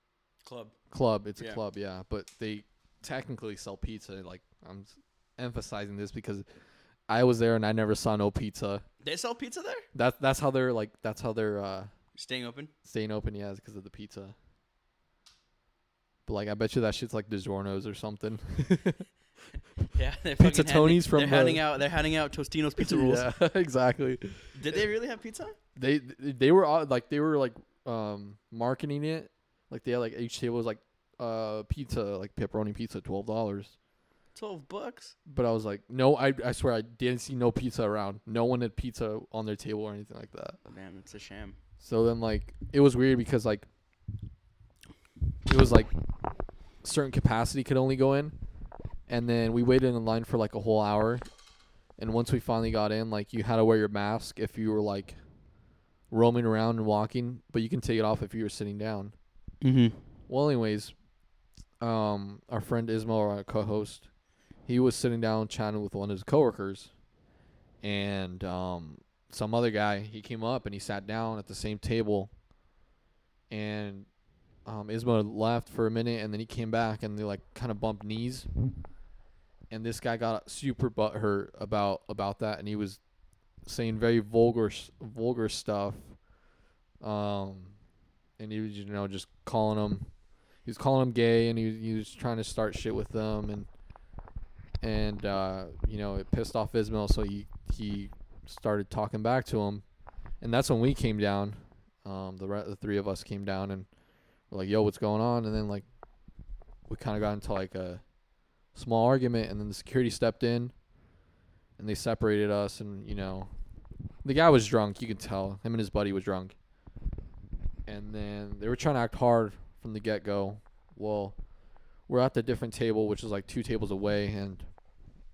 Club. club. It's Yeah. a club, yeah. But they technically sell pizza. Like I'm s- emphasizing this because I was there and I never saw no pizza. They sell pizza there. That that's how they're like that's how they're uh, Staying open. staying open, yeah, because of the pizza. But like I bet you that shit's like DiGiorno's or something. Yeah, they're Pizza fucking Tony's handing, from, They're uh, handing out. They're handing out Tostino's pizza rolls. yeah, exactly. Did they really have pizza? They they were all, like they were like um marketing it like they had like each table was like uh pizza like pepperoni pizza twelve dollars. Twelve bucks. but I was like, no, I I swear I didn't see no pizza around. No one had pizza on their table or anything like that. Damn, it's a sham. So then like it was weird because like it was like certain capacity could only go in, and then we waited in line for like a whole hour, and once we finally got in, like you had to wear your mask if you were like roaming around and walking, but you can take it off if you were sitting down. Mm-hmm. Well, anyways, um, our friend Ismail, our co-host, he was sitting down chatting with one of his coworkers, and um, some other guy he came up and he sat down at the same table, and um, Ismail left for a minute and then he came back and they like kind of bumped knees, and this guy got super butthurt about about that and he was saying very vulgar s- vulgar stuff, um, and he was you know just calling him he was calling him gay and he, was- he was trying to start shit with them and and uh, you know it pissed off Ismail so he he started talking back to him and that's when we came down um, the re- the three of us came down and were like yo what's going on and then like we kind of got into like a small argument and then the security stepped in and they separated us and you know the guy was drunk you could tell him and his buddy was drunk and then they were trying to act hard from the get go. Well, we're at the different table, which is like two tables away, and